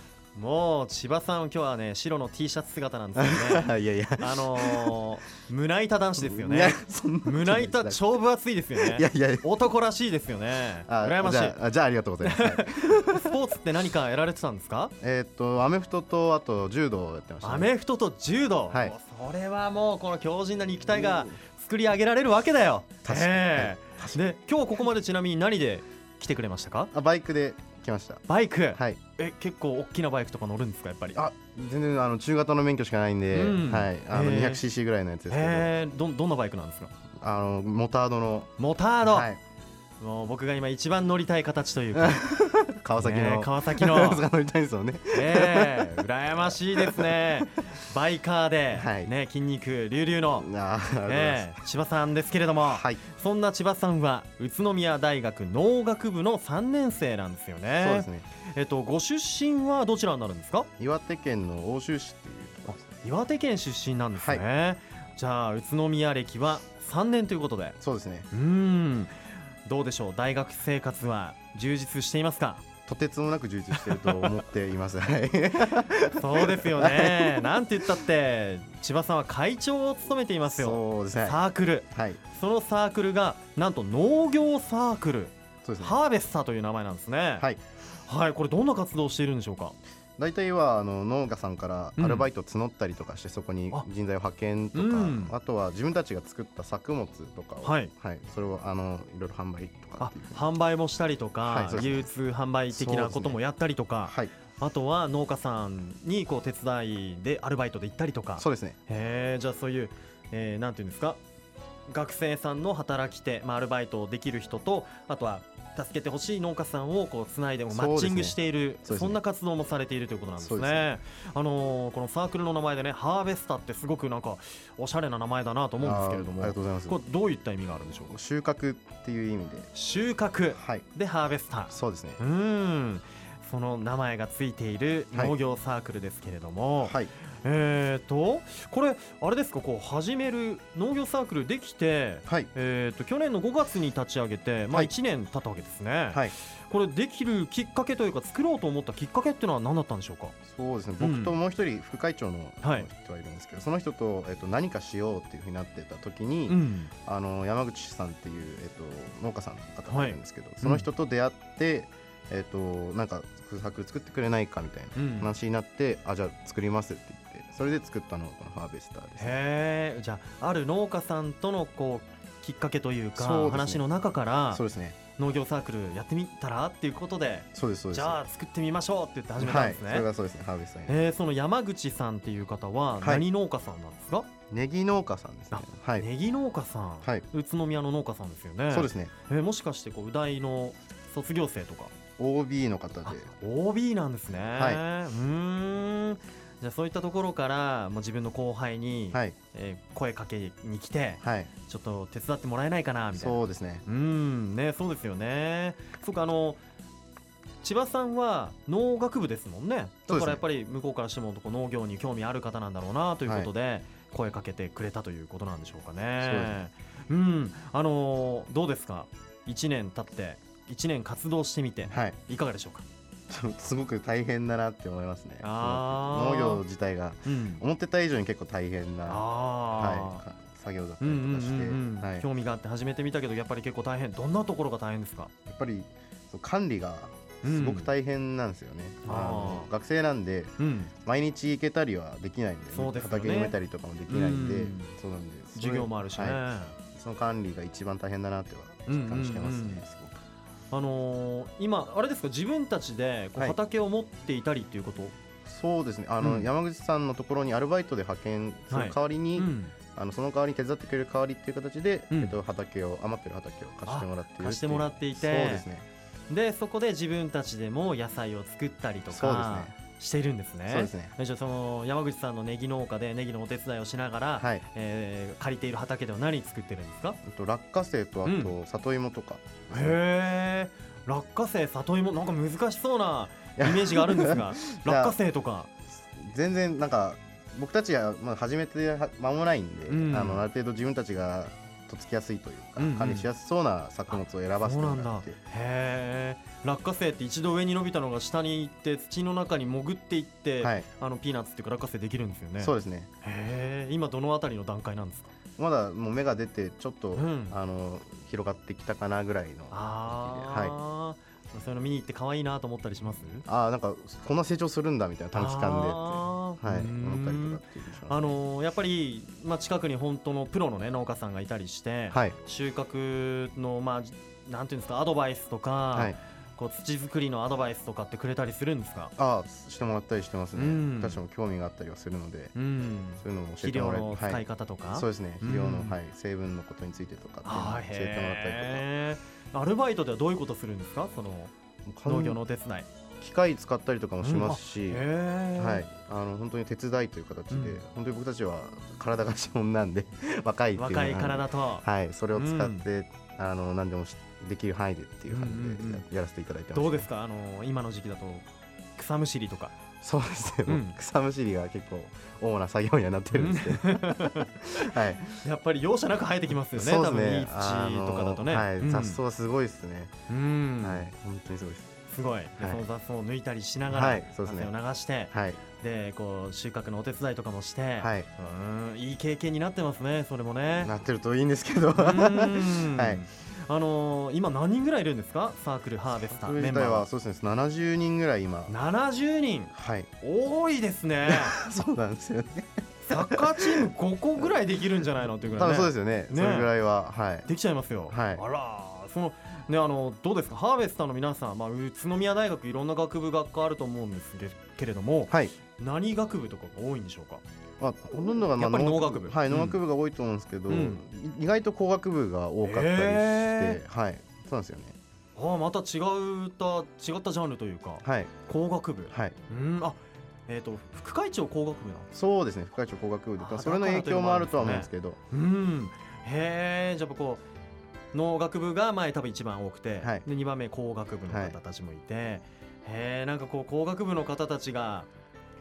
もう千葉さん今日はね白の T シャツ姿なんです よねいやいやあのー、胸板男子ですよ ねそんな胸板超分厚いですよいねやいやいや男らしいですよねあ羨ましじいゃあじゃあありがとうございますスポーツって何かやられてたんですかえーっとアメフトとあと柔道をやってましたね、アメフトと柔道、はいもうそれはもうこの強靭な肉体が作り上げられるわけだよ。確かにええで今日ここまでちなみに何で来てくれましたかあバイクで来ましたバイク、はいえ結構大きなバイクとか乗るんですかやっぱり。あ全然あの中型の免許しかないんで、うんはいあのへー 200cc ぐらいのやつですけど、へえどどんなバイクなんですかあのモタードのモタード、はい、もう僕が今一番乗りたい形というか、 川崎の、ねえ川崎の 川崎が乗りたいんですよねええ羨ましいです ねバイカーで、はいね、筋肉隆々の、あーありがとうございます、ええ千葉さんですけれども、はい、そんな千葉さんは宇都宮大学農学部の3年生なんですよね。そうですねえっとご出身はどちらになるんですか？岩手県の奥州市っていうとこですね岩手県出身なんですね。じゃあ宇都宮歴は3年ということで、そうですねうーん、どうでしょう？大学生活は充実していますか？とてつもなく充実してると思っていますはいそうですよ ね。なんて言ったって千葉さんは会長を務めていますよ。そうですサねークル、はいそのサークルがなんと農業サークルそうですねハーベスターという名前なんですね。はいはい、これどんな活動をしているんでしょうか。大体はあの農家さんからうんアルバイトを募ったりとかして、そこにあ人材を派遣とか、うんあとは自分たちが作った作物とかを、はいそれをあのいろいろ販売とかあっていうふうに販売もしたりとか、はいそうですね流通販売的なこともやったりとか、はいあとは農家さんにこう手伝いでアルバイトで行ったりとかそうですねへえじゃあそういう、えーなんていうんですか学生さんの働き手、まあ、アルバイトできる人とあとは助けてほしい農家さんをこうつないでもそうマですねッチングしているそ,、そうですねんな活動もされているということなんですねそうですねあのーこのサークルの名前でねハーベスタってすごくなんかおしゃれな名前だなと思うんですけれどもあーありがとうございこまれどういった意味があるんでしょうかす収穫っていう意味で収穫はいでハーベスターそうですねうーんその名前がついているはい農業サークルですけれども、はいえっ、とこれあれですかこう始める農業サークルできて、はいえっ、と去年の5月に立ち上げてまあはい1年経ったわけですね、はいこれできるきっかけというか作ろうと思ったきっかけっていうのは何だったんでしょうかそうですねうん僕ともう一人副会長の人はがいいるんですけど、その人と,、えっと何かしようっていうふうになってた時に、うんあの山口さんっていう、えっと農家さんの方がいるんですけど、そうんの人と出会って、えっとなんかサークル作ってくれないかみたいなうん話になって、あじゃあ作りますって言ってそれで作ったのがこのハーベスターです。へえじゃあある農家さんとのこうきっかけというかそうですね話の中からそうですね農業サークルやってみたらっていうことでそうですそうでじすゃあ作ってみましょうって言って始めたんですね、はい、それがそうですねハーベスターにえー、その山口さんっていう方ははい何農家さんなんですか、ネギ農家さんですねはい、ネギ農家さん、はい宇都宮の農家さんですよねそうですねえーもしかしてこうう大の卒業生とか OB の方であ OB なんですね、はいうーんじゃあそういったところからもう自分の後輩に、はいえー声かけに来てはいちょっと手伝ってもらえないかなみたいなそうですねうーんねそうですよねそうかあの千葉さんは農学部ですもんねそだうですねからやっぱり向こうからしてもこう農業に興味ある方なんだろうなということで、声かけてくれたということなんでしょうかそうでねうんあのーどうですか1年経って1年活動してみてはいいかがでしょうか、ちょっとすごく大変だなって思いますねあー農業自体がうん、思ってた以上に結構大変なあはいあ、か、作業だったうんりうんとかしうんうんて、はい、や興味があって始めてみたけどやっぱり結構大変どんなところが大変ですかっぱりそう管理がすごく大変なんですよね、うんあのあー学生なんでうん毎日行けたりはできないんで,、そうですよね畑埋めたりとかもできないんで、うんそうなんでそれ授業もあるしね、はいその管理が一番大変だなっては実感してますね、うんうんうんすごくあのー今あれですか自分たちでこうはい畑を持っていたりっていうこと、そうですねあの、うん山口さんのところにアルバイトで派遣する代わりに、うんあのその代わりに手伝ってくれる代わりっていう形で、うんえっと、畑を余ってる畑を貸してもらっているっていう貸してもらっていてそうですねでそこで自分たちでも野菜を作ったりとそうですかねしてるんですね。そうですねえじゃあその山口さんのネギ農家でネギのお手伝いをしながら、はいえー借りている畑では何作ってるんですかえっと落花生とあうと里芋とか、へえ落花生里芋なんか難しそうなイメージがあるんですがいや落花生とか全然なんか僕たちはまあ始めては間もないんで、うんあのある程度自分たちがとっつきやすいといううか、んうん管理しやすそうな作物を選ばせそてうなもんらっだてへえ落花生って一度上に伸びたのが下に行って土の中に潜っていって、はい、あのピーナッツっていうか落花生できるんですよねそううですねへえ今どのあたりの段階なんですかまだもう芽が出てちょっと、うんあの広がってきたかなぐらいのはいああ、そういうの見に行って可愛いなと思ったりしますあーなんかこんな成長するんだみたいな短期間あでって、ーはいうーん思ったりとかっていうでしょうねあのーやっぱり、まあ、近くに本当のプロの、ね、農家さんがいたりして、はい収穫の、まあ、じなんていうんですかアドバイスとか、はいこう土作りのアドバイスとかってくれたりするんですか、ああしてもらったりしてますね、うん私も興味があったりはするのでうん、そういうのも教え肥ても料らえの使いは方とか、い、そうですねうん肥料の、はい、成分のことについてとかっていうのをあ教ーえてもらったりとかへーアルバイトではどういうことするんですかその農業のお手伝い機械使ったりとかもしますし、へーはい、あの本当に手伝いという形で、うん本当に僕たちは体が資本なんで 若いっていうのが若い体と、はい、それを使って、あの何でもしできる範囲でっていう感じうんうんでうややらせていただいてます、どうですかあのー今の時期だと草むしりとかそうですね、うん草むしりが結構主な作業にはなってるんですけど、 はいやっぱり容赦なく生えてきますよね、そう多で分すいいね土とかだとね。あのはいうん雑草すごいですね、うんはい本当にすごいですすごい、ではいその雑草を抜いたりしながら、はいそうです汗をね流して、はいでこう収穫のお手伝いとかもして、はいうーんいい経験になってますね、それもね。なってるといいんですけどう ーんはいあのー今何人ぐらいいるんですか、サークルハーベスターそれメ自ンバー体はは。そうですね70人ぐらい今70人 はい多いですねそうなんですよ ねサッカーチーム5個ぐらいできるんじゃないのっていうぐら多い、分ね、そうですよねねそれぐらいははいできちゃいますよ、はいあらそのねあのどうですかハーベスターの皆さん、まあ、宇都宮大学いろんな学部学科あると思うんですけけれどもはい何学部とかが多いんでしょうかまあ、ほとんどがまやあっぱり農学部はい、うん農学部が多いと思うんですけど、うんい意外と工学部が多かったりして、へはいそうなんですよねああまた違うた違ったジャンルというかはい工学部はいうんあえっ、と副会長工学部なそうですね副会長工学部であーそれの影響もあるとは思うんですけどのうんへえじゃあやっぱこう農学部が前多分一番多くて、はいで2番目工学部の方たちもいて、へえなんかこう工学部の方たちが